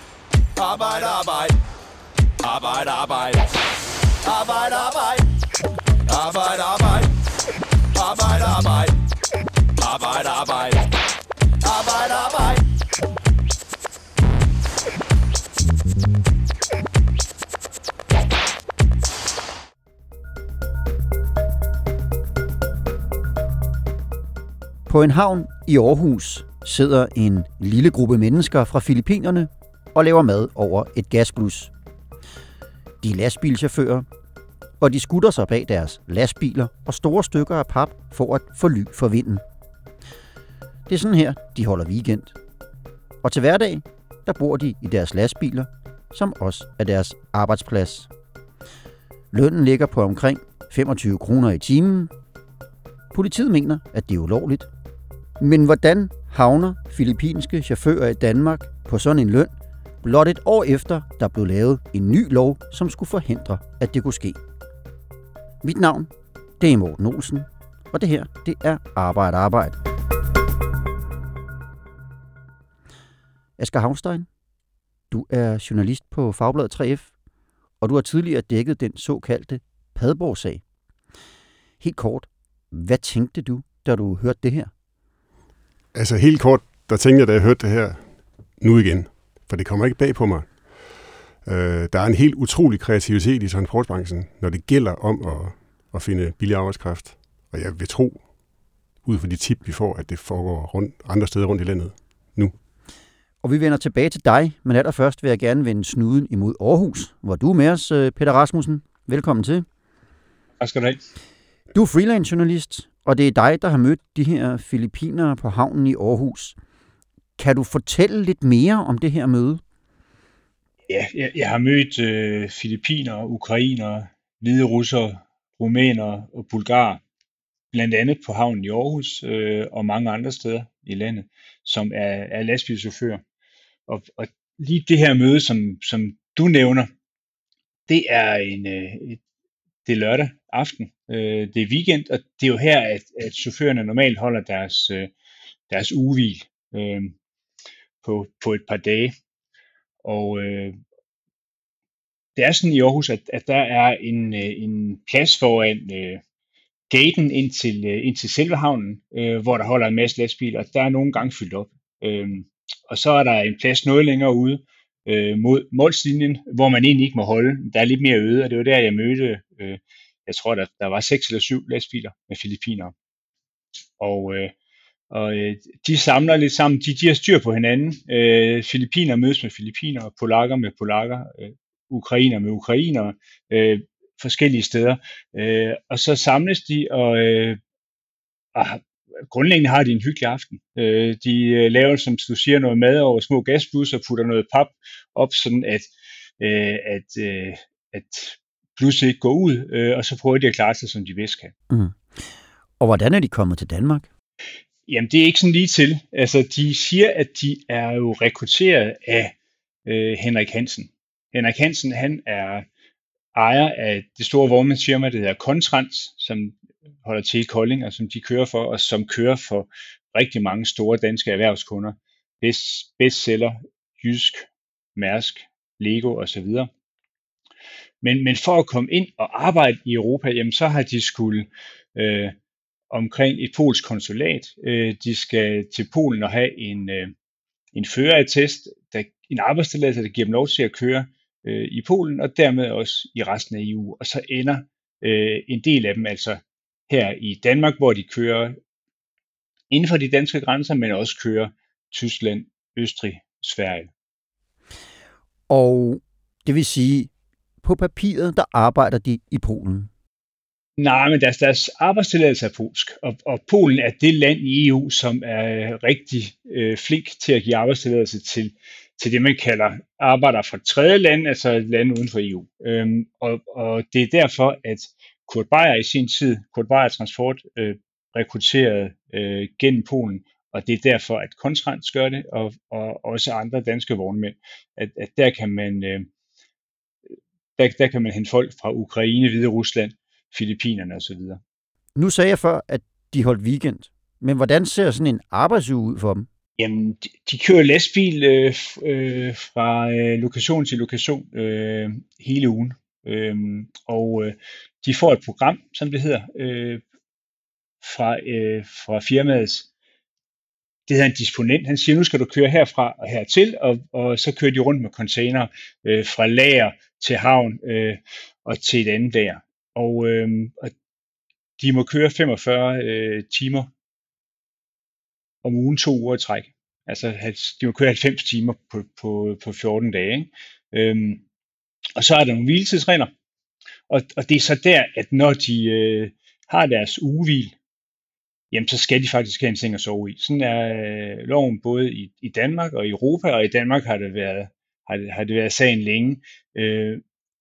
Arbejde, arbejde. Arbejde, arbejde. Arbejde, arbejde. Arbejde, arbejde. Arbejde, arbejde. Arbejde, arbejde. Arbejde, arbejde. På en havn i Aarhus sidder en lille gruppe mennesker fra Filippinerne og laver mad over et gasblus. De er lastbilchauffører, og de skutter sig bag deres lastbiler og store stykker af pap for at få ly for vinden. Det er sådan her, de holder weekend. Og til hverdag, der bor de i deres lastbiler, som også er deres arbejdsplads. Lønnen ligger på omkring 25 kroner i timen. Politiet mener, at det er ulovligt. Men hvordan havner filippinske chauffører i Danmark på sådan en løn, blot et år efter, der blev lavet en ny lov, som skulle forhindre, at det kunne ske? Mit navn, det er Morten Olsen, og det her, det er Arbejde Arbejde. Asger Havnstein, du er journalist på Fagbladet 3F, og du har tidligere dækket den såkaldte Padborg-sag. Helt kort, hvad tænkte du, da du hørte det her? Altså helt kort, der tænkte jeg, da jeg hørte det her, nu igen. For det kommer ikke bag på mig. Øh, der er en helt utrolig kreativitet i transportbranchen, når det gælder om at, at finde billig arbejdskraft. Og jeg vil tro, ud fra de tip, vi får, at det foregår rundt, andre steder rundt i landet nu. Og vi vender tilbage til dig, men allerførst vil jeg gerne vende snuden imod Aarhus, hvor du er med os, øh, Peter Rasmussen. Velkommen til. Tak skal du have. Du er freelance journalist, og det er dig, der har mødt de her filippinere på havnen i Aarhus. Kan du fortælle lidt mere om det her møde? Ja, jeg, jeg har mødt øh, filippinere, ukrainere, hvide russere, rumænere og bulgarer, blandt andet på havnen i Aarhus øh, og mange andre steder i landet, som er, er lastbilchauffører. Og, og lige det her møde, som, som du nævner, det er en øh, et, det er lørdag aften. Øh, det er weekend, og det er jo her, at, at chaufførerne normalt holder deres, øh, deres ugevil øh, på, på et par dage. Og øh, det er sådan i Aarhus, at, at der er en, øh, en plads foran øh, gaten ind til, øh, ind til selve havnen, øh, hvor der holder en masse lastbiler. og Der er nogle gange fyldt op. Øh, og så er der en plads noget længere ude øh, mod målslinjen, hvor man egentlig ikke må holde. Der er lidt mere øde, og det var der, jeg mødte, øh, jeg tror, der, der var seks eller syv lastbiler med filipiner. Og, øh, og øh, de samler lidt sammen, de, de har styr på hinanden. Øh, Filippiner mødes med filippiner, polakker med polakker, øh, ukrainer med ukrainer, øh, forskellige steder. Øh, og så samles de, og, øh, og grundlæggende har de en hyggelig aften. Øh, de øh, laver, som du siger, noget mad over små gasbusser, putter noget pap op, sådan at, øh, at, øh, at pludselig ikke går ud, øh, og så prøver de at klare sig, som de bedst kan. Mm. Og hvordan er de kommet til Danmark? Jamen, det er ikke sådan lige til. Altså, de siger, at de er jo rekrutteret af øh, Henrik Hansen. Henrik Hansen, han er ejer af det store vognmandsfirma, der hedder Kontrans, som holder til i Kolding, og som de kører for, og som kører for rigtig mange store danske erhvervskunder. Best, bestseller, Jysk, Mærsk, Lego osv. Men, men for at komme ind og arbejde i Europa, jamen, så har de skulle øh, omkring et polsk konsulat. Øh, de skal til Polen og have en, øh, en førerattest, der, en arbejdstilladelse, der giver dem lov til at køre øh, i Polen og dermed også i resten af EU. Og så ender øh, en del af dem altså her i Danmark, hvor de kører inden for de danske grænser, men også kører Tyskland, Østrig, Sverige. Og det vil sige, på papiret, der arbejder de i Polen. Nej, men deres, deres arbejdstilladelse er polsk, og, og Polen er det land i EU, som er øh, rigtig øh, flink til at give arbejdstilladelse til, til det, man kalder arbejdere fra tredje land, altså lande uden for EU. Øhm, og, og det er derfor, at Kurt Beyer i sin tid, Kurt Beyer Transport, øh, rekrutterede øh, gennem Polen, og det er derfor, at Kontrans gør det, og, og også andre danske vognmænd, at, at der kan man øh, der, der kan man hente folk fra Ukraine, Hvide Rusland, Filippinerne osv. Nu sagde jeg før, at de holdt weekend. Men hvordan ser sådan en arbejdsuge ud for dem? Jamen, de, de kører lastbil øh, øh, fra øh, lokation til lokation øh, hele ugen. Øh, og øh, de får et program, som det hedder, øh, fra, øh, fra firmaets det hedder en disponent. Han siger, nu skal du køre herfra og hertil, og, og så kører de rundt med container øh, fra lager til havn øh, og til et andet lager. Og, øh, og de må køre 45 øh, timer om ugen to uger i træk. Altså de må køre 90 timer på, på, på 14 dage. Ikke? Øhm, og så er der nogle hviletidsregler. Og, og det er så der, at når de øh, har deres ugevil, jamen så skal de faktisk have en seng at sove i. Sådan er øh, loven både i, i Danmark og i Europa, og i Danmark har det været, har har det været sagen længe. Øh,